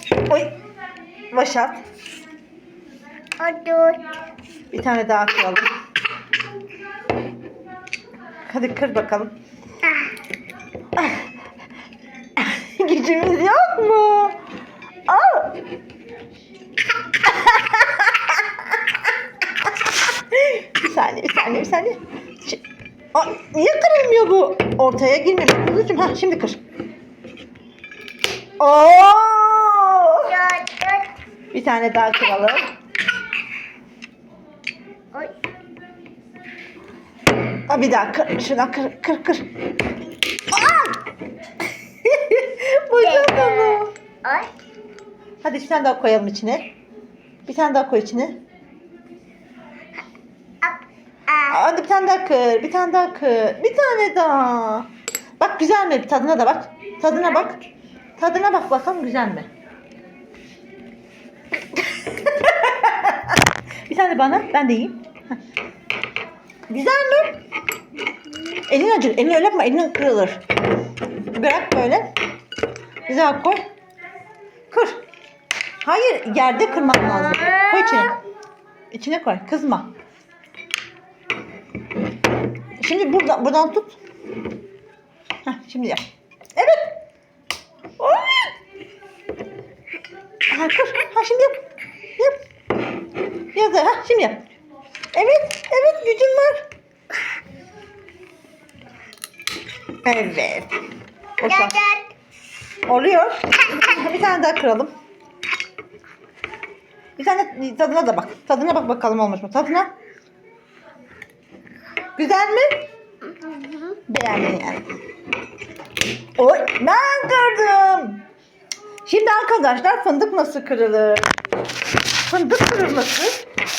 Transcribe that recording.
Oy. Başat. Bir tane daha kıralım. Hadi kır bakalım. Gücümüz yok mu? Al. bir saniye, bir saniye, bir saniye. Aa, niye kırılmıyor bu? Ortaya girmemiş. Kuzucuğum, ha şimdi kır. Oo! Bir tane daha kıralım. Oy. Aa, bir daha kır. Şuradan kır, kır, kır. Boşalt onu. Oy. Hadi bir tane daha koyalım içine. Bir tane daha koy içine. Hadi bir tane daha kır. Bir tane daha kır. Bir tane daha. Bak güzel mi? Tadına da bak. Tadına bak. Tadına bak bakalım güzel mi? bir tane bana. Ben de yiyeyim. Güzel mi? Elin acır. Elini öyle yapma. Elin kırılır. Bırak böyle. Güzel koy. Kır. Hayır yerde kırman lazım. Koy içine. İçine koy. Kızma. Şimdi buradan, buradan tut. Heh, şimdi yap. Evet. Oy. Ha. Ha, şimdi yap. Yap. Yap. da, Ha, şimdi yap. Evet. Evet gücün var. Evet. Boşalt. Dört. Dört. Oluyor. Bir tane daha kıralım. Bir tane tadına da bak. Tadına bak bakalım olmuş mu? Tadına. Güzel mi? Beğendin yani. Oy ben kırdım. Şimdi arkadaşlar fındık nasıl kırılır? Fındık kırılması